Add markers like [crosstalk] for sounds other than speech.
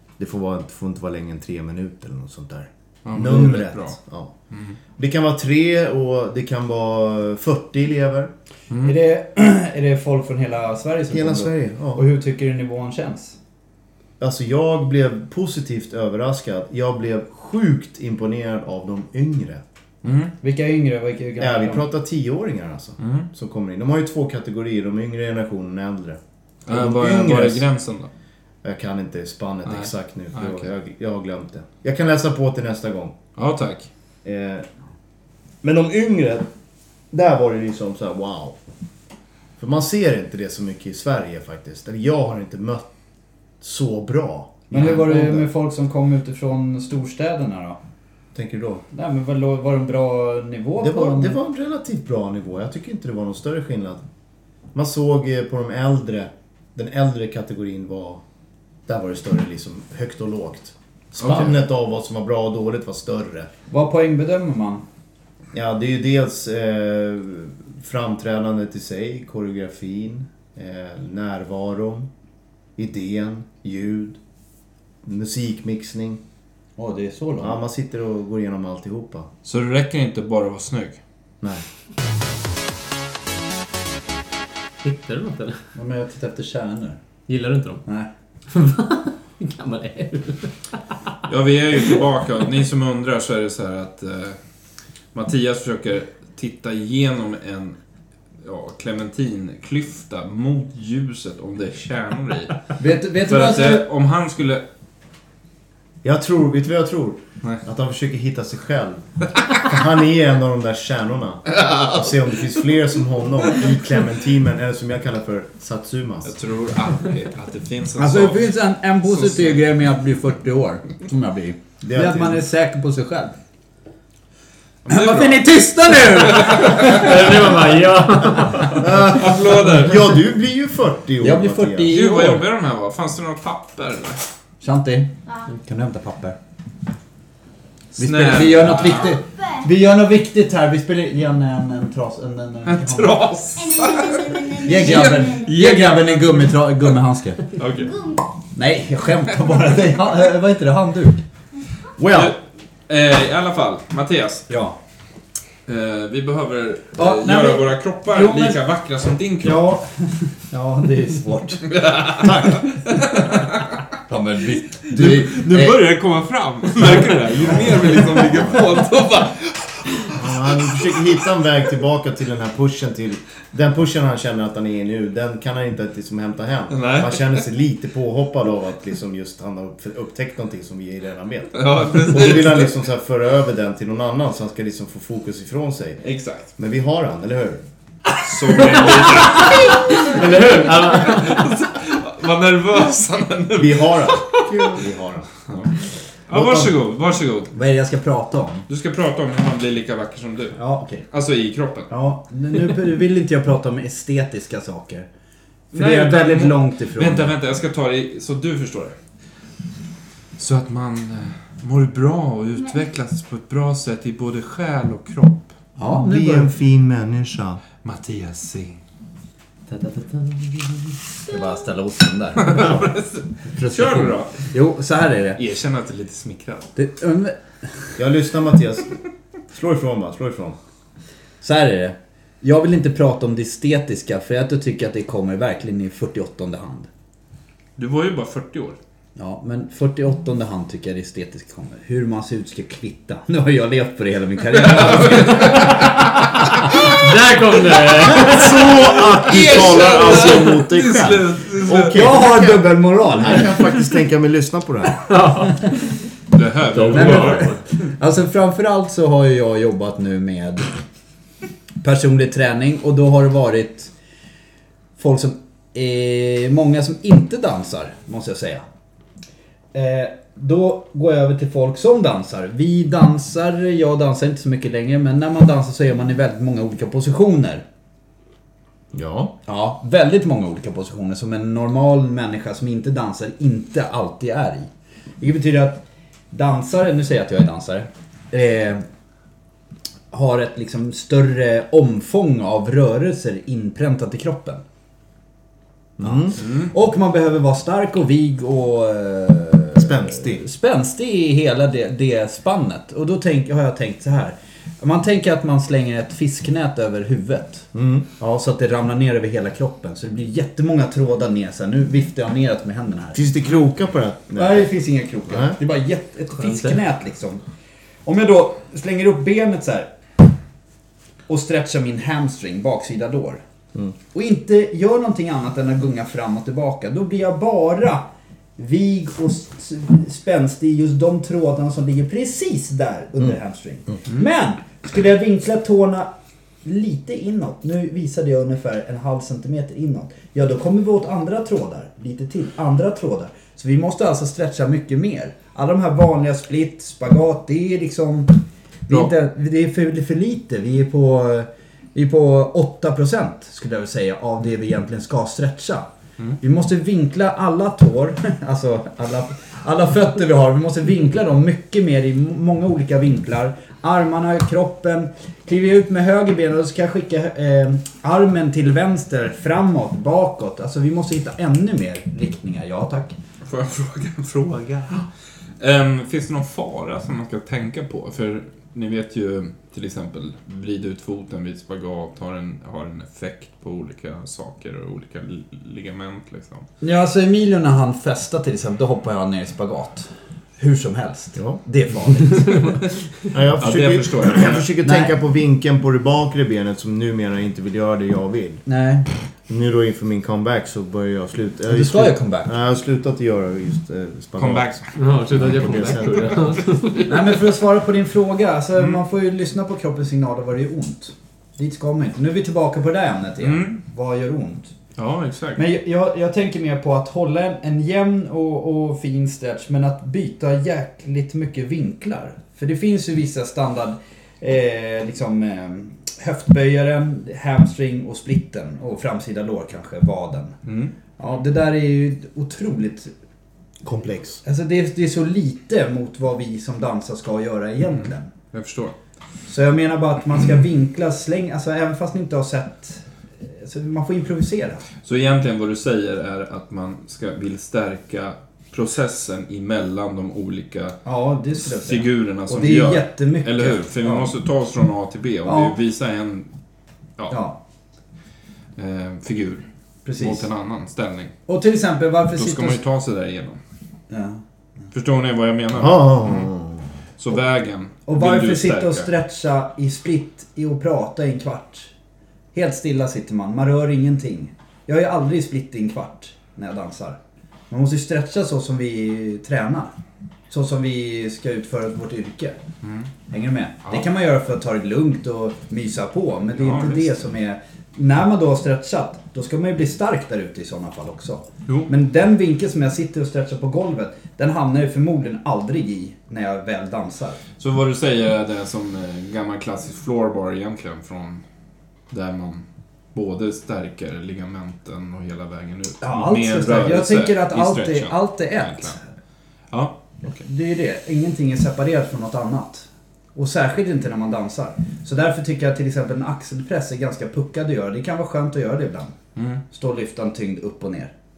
Det får, vara, det får inte vara längre än tre minuter eller något sånt där. Ja, men det är rätt numret. Bra. Ja. Mm. Det kan vara tre och det kan vara 40 elever. Mm. Är, det, [clears throat] är det folk från hela Sverige som Hela kommer då? Sverige. Och Ja. hur tycker du nivån känns? Alltså jag blev positivt överraskad. Jag blev sjukt imponerad av de yngre. Mm. Vilka är yngre och vilka är gamla? Ja, vi pratar tioåringar alltså. Mm. Som kommer in. De har ju två kategorier. De yngre generationen och äldre. Och Äh, de var, är- var yngre- är gränsen då? Jag kan inte spannet Nej. exakt nu. För Ah, okej. jag, jag, jag har glömt det. Jag kan läsa på till nästa gång. Ja, tack. Eh, men de yngre, där var det liksom så här: wow. För man ser inte det så mycket i Sverige faktiskt. Eller jag har inte mött så bra. Men hur var det jämnåldrar. med folk som kom utifrån storstäderna då? Tänker du då? Nej, men var, lå- var det en bra nivå Det på dem? var, det var en relativt bra nivå. Jag tycker inte det var någon större skillnad. Man såg eh, på de äldre, den äldre kategorin var... Där var det större liksom, högt och lågt. Spannet av vad som var bra och dåligt var större. Vad poängbedömer man? Ja, det är ju dels eh, framträdandet i sig, koreografin, eh, närvaron, idén, ljud, musikmixning. Åh, det är så långt. Ja, man sitter och går igenom alltihopa. Så det räcker inte bara att vara snygg? Nej. Hittar du något eller? Ja, men jag tittar efter kärnor. Gillar du inte dem? Nej. Hur gammal är du? Ja, vi är ju tillbaka. Ni som undrar så är det så här att eh, Mattias försöker titta igenom en ja, clementinklyfta mot ljuset om det är kärnor i. Vet, vet du För vad att jag skulle... eh, om han skulle... Jag tror, vet du vad jag tror? Nej. Att han försöker hitta sig själv. För han är en av de där kärnorna. Och se om det finns fler som honom i Clementimen, eller som jag kallar för Jag Satsumas. tror aldrig att det finns en Alltså sak. det finns en, en positiv grej med att bli 40 år, som jag blir. Det är att man är säker på sig själv. Men det är Varför bra. är ni tysta nu? Nu var bara, ja. Applåder! Ja, du blir ju 40 år Jag blir Mattias. 40 i Gud vad år. jobbiga de här var. Fanns det några papper eller? Shanti, Ja. kan du hämta papper? Vi, spelar, Snälla. vi gör något viktigt. Uppe. Vi gör något viktigt här. Vi spelar igen en, en tras... En, en, en, En tras! Ge grabben, ge grabben en gummitra, gummihandske. Okej. Gum. Nej, jag skämtar bara. Nej, han, eh, vad heter det? Handduk? Well, Eh, I alla fall, Mattias. Ja. Eh, vi behöver eh, Ja, nej, göra men- våra kroppar Jo, men- lika vackra som din kropp. Ja. Ja, det är svårt. Ja, men vi... Du, eh, Nu börjar det komma fram. Märker du det? Ju mer vi liksom ligger på, då bara... han försöker hitta en väg tillbaka till den här pushen till... Den pushen han känner att han är i nu, den kan han inte liksom hämta hem. Nej. Han känner sig lite påhoppad av att liksom just han har upp- upptäckt någonting som vi redan [laughs] vet. Ja, Och då vill precis. han liksom så här föra över den till någon annan så han ska liksom få fokus ifrån sig. Exakt. Men vi har han, eller hur? Så bra. Eller hur? Alla- Vad nervös han är nu. Vi har han. Vi har han. Ja, varsågod, varsågod. vad är det jag ska prata om? Du ska prata om hur man blir lika vacker som du. Ja, okej. Alltså i kroppen. Ja, nu nu vill inte jag prata om estetiska saker. För Nej, det är jag utan- väldigt långt ifrån. Vänta, vänta, jag ska ta det i- så du förstår det. Så att man eh, mår bra och utvecklas på ett bra sätt i både själ och kropp. Ja, nu börjar... fin människa. Mattias Singh. Ta, ta, ta, ta. Det är bara att ställa osten där. Kör du då! Jo, så här är det. Erkänn att du är lite smickrad. det um, Jag lyssnar Mattias. Slå ifrån bara, slå ifrån. så här är det. Jag vill inte prata om det estetiska för jag tycker att det kommer verkligen i 48 hand. Du var ju bara 40 år. Ja, men 48 hand tycker jag det estetiska kommer. Hur man ser ut ska kvitta. Nu har jag levt på det hela min karriär. Där kom det! Du talar alltså mot dig själv. Jag har dubbelmoral här. Jag kan faktiskt tänka mig lyssna på det här. Det här var Nej, men, alltså framförallt så har ju jag jobbat nu med personlig träning och då har det varit folk som, eh, många som inte dansar, måste jag säga. Eh, då går jag över till folk som dansar. Vi dansar, jag dansar inte så mycket längre, men när man dansar så är man i väldigt många olika positioner. Ja. Ja, väldigt många olika positioner som en normal människa som inte dansar inte alltid är i. Vilket betyder att dansare, nu säger jag att jag är dansare, eh, har ett liksom större omfång av rörelser inpräntat i kroppen. Och man behöver vara stark och vig och... Eh, Spänstig. spänstig i hela det, det spannet. Och då tänk, har jag tänkt så här. Man tänker att man slänger ett fisknät över huvudet. Ja, så att det ramlar ner över hela kroppen. Så det blir jättemånga trådar ner sen. Nu viftar jag neråt med händerna här. Finns det krokar på det här? Nej, det finns inga krokar. Nej. Det är bara jätte, ett fisknät liksom. Om jag då slänger upp benet så här och stretchar min hamstring, baksida lår. Och inte gör någonting annat än att gunga fram och tillbaka. Då blir jag bara vig och s- s- spänstig i just de trådarna som ligger precis där under hamstring. Mm. Men skulle jag vinkla tårna lite inåt, nu visade jag ungefär en halv centimeter inåt. Ja, då kommer vi åt andra trådar, lite till, andra trådar. Så vi måste alltså stretcha mycket mer. Alla de här vanliga split, spagat, det är liksom... Det är, Ja. inte, det är för, för lite. Vi är på, vi är på 8% skulle jag vilja säga av det vi egentligen ska stretcha. Vi måste vinkla alla tår, [laughs] alltså alla, alla fötter vi har, vi måste vinkla dem mycket mer i många olika vinklar. Armarna, kroppen. Kliver jag ut med höger ben och ska jag skicka eh, armen till vänster, framåt, bakåt. Alltså vi måste hitta ännu mer riktningar. Ja tack. Får jag fråga en fråga? Ehm, finns det någon fara som man ska tänka på? För ni vet ju till exempel, vrid ut foten vid spagat har en, har en effekt på olika saker och olika li- ligament liksom. Ja, alltså Emilio när han festar till exempel, då hoppar jag ner i spagat. Hur som helst. Ja. Det är farligt. Nej, jag det försöker, förstår jag. jag. försöker Nej. tänka på vinkeln på det bakre benet som numera inte vill göra det jag vill. [laughs] Nej. Nu då inför min comeback så börjar jag sluta. Du ska ju comeback. Nej, jag har slutat att göra just eh, spagat. Comeback. Ja, sluta att jag På kommer det back tror jag. Nej men för att svara på din fråga, alltså, man får ju lyssna på kroppens signaler vad det gör ont. Dit ska man inte. Nu är vi tillbaka på det där ämnet igen. Mm. Vad gör ont? Ja, exakt. Men jag- jag, jag tänker mer på att hålla en, en jämn och, och fin stretch men att byta jäkligt mycket vinklar. För det finns ju vissa standard eh, liksom, eh, höftböjaren, hamstring och splitten och framsida lår kanske, vaden. Mm. Ja, det där är ju otroligt Komplex. Alltså det är, det är så lite mot vad vi som dansar ska göra egentligen. Jag förstår. Så jag menar bara att man ska vinkla, släng, alltså även fast ni inte har sett. Alltså man får improvisera. Så egentligen vad du säger är att man ska, vill stärka processen emellan de olika Ja, det skulle jag säga. figurerna som Och det vi är gör. jättemycket. Eller hur? För vi Ja. måste ta oss från A till B och Ja. vi visar en ja, Ja, eh, figur mot precis. en annan ställning. Och till exempel varför Då ska sitter... man ju ta sig där igenom. Ja. Förstår ni vad jag menar? Ah. Så vägen Och vill varför du sitta och stärka. stretcha i split i och prata i en kvart? Helt stilla sitter man, man rör ingenting. Jag är aldrig i split i en kvart när jag dansar. Man måste ju stretcha så som vi tränar. Så som vi ska utföra vårt yrke. Hänger du Mm. med? Ja. Det kan man göra för att ta det lugnt och mysa på, men det är Ja, inte visst. det som är... När man då har stretchat, då ska man ju bli stark där ute i sådana fall också. Jo. Men den vinkeln som jag sitter och stretchar på golvet, den hamnar ju förmodligen aldrig i när jag väl dansar. Så vad du säger är det som eh, gammal klassisk floorbar egentligen från där man både stärker ligamenten och hela vägen ut. Ja, allt Med ska stärka. Jag rörelse tänker att i allt är, stretchen. allt är ett. egentligen. Ja, okej. Det är ju det. Ingenting är separerat från något annat. Och särskilt inte när man dansar. Så därför tycker jag till exempel en axelpress är ganska puckad att göra. Det kan vara skönt att göra det ibland. Mm. Stå och lyfta en tyngd upp och ner.